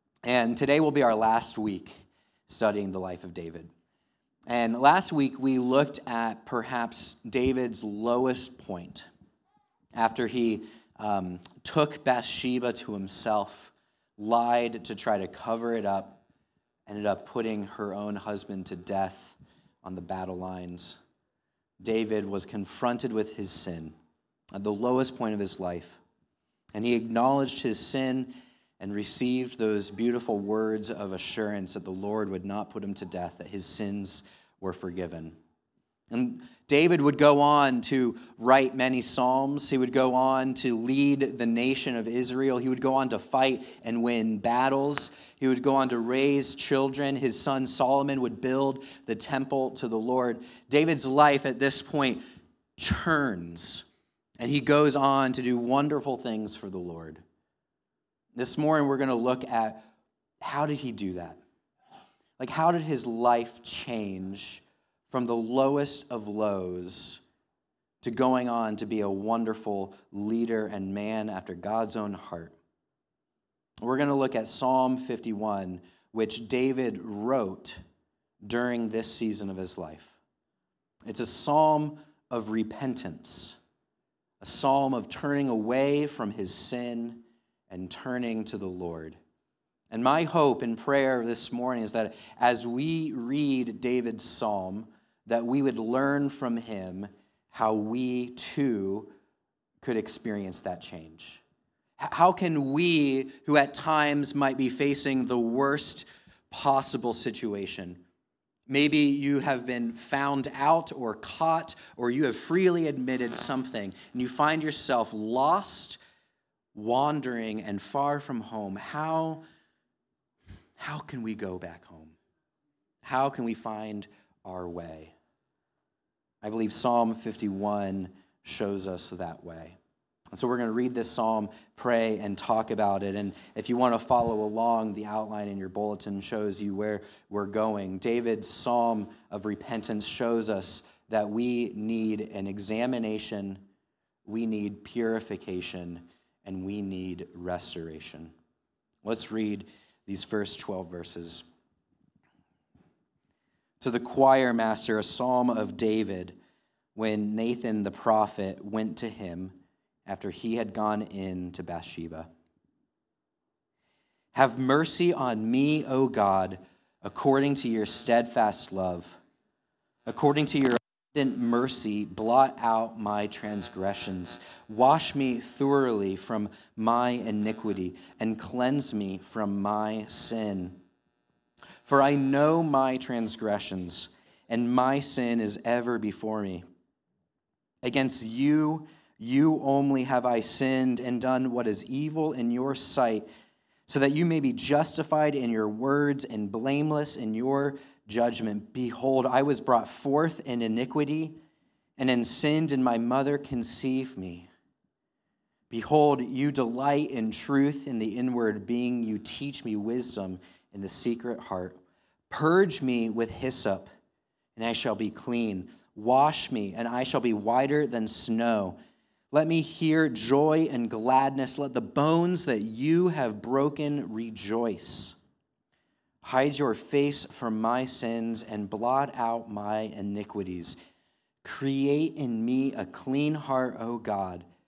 And today will be our last week studying the life of David. And last week we looked at perhaps David's lowest point after he um, took Bathsheba to himself, lied to try to cover it up, ended up putting her own husband to death on the battle lines. David was confronted with his sin at the lowest point of his life. And he acknowledged his sin and received those beautiful words of assurance that the Lord would not put him to death, that his sins were forgiven. And David would go on to write many psalms. He would go on to lead the nation of Israel. He would go on to fight and win battles. He would go on to raise children. His son Solomon would build the temple to the Lord. David's life at this point turns and he goes on to do wonderful things for the Lord. This morning, we're going to look at how did he do that? Like, how did his life change from the lowest of lows to going on to be a wonderful leader and man after God's own heart? We're going to look at Psalm 51, which David wrote during this season of his life. It's a psalm of repentance a psalm of turning away from his sin and turning to the Lord. And my hope and prayer this morning is that as we read David's psalm, that we would learn from him how we too could experience that change. How can we, who at times might be facing the worst possible situation, Maybe you have been found out or caught, or you have freely admitted something, and you find yourself lost, wandering, and far from home. How, how can we go back home? How can we find our way? I believe Psalm 51 shows us that way. And so we're going to read this psalm, pray, and talk about it. And if you want to follow along, the outline in your bulletin shows you where we're going. David's psalm of repentance shows us that we need an examination, we need purification, and we need restoration. Let's read these first 12 verses. To the choir master, a psalm of David, when Nathan the prophet went to him after he had gone in to Bathsheba. Have mercy on me, O God, according to your steadfast love. According to your abundant mercy, blot out my transgressions. Wash me thoroughly from my iniquity and cleanse me from my sin. For I know my transgressions, and my sin is ever before me. Against you, you only have I sinned and done what is evil in your sight, so that you may be justified in your words and blameless in your judgment. Behold, I was brought forth in iniquity, and in sin did my mother conceive me. Behold, you delight in truth in the inward being. You teach me wisdom in the secret heart. Purge me with hyssop, and I shall be clean. Wash me, and I shall be whiter than snow. Let me hear joy and gladness. Let the bones that you have broken rejoice. Hide your face from my sins and blot out my iniquities. Create in me a clean heart, O God,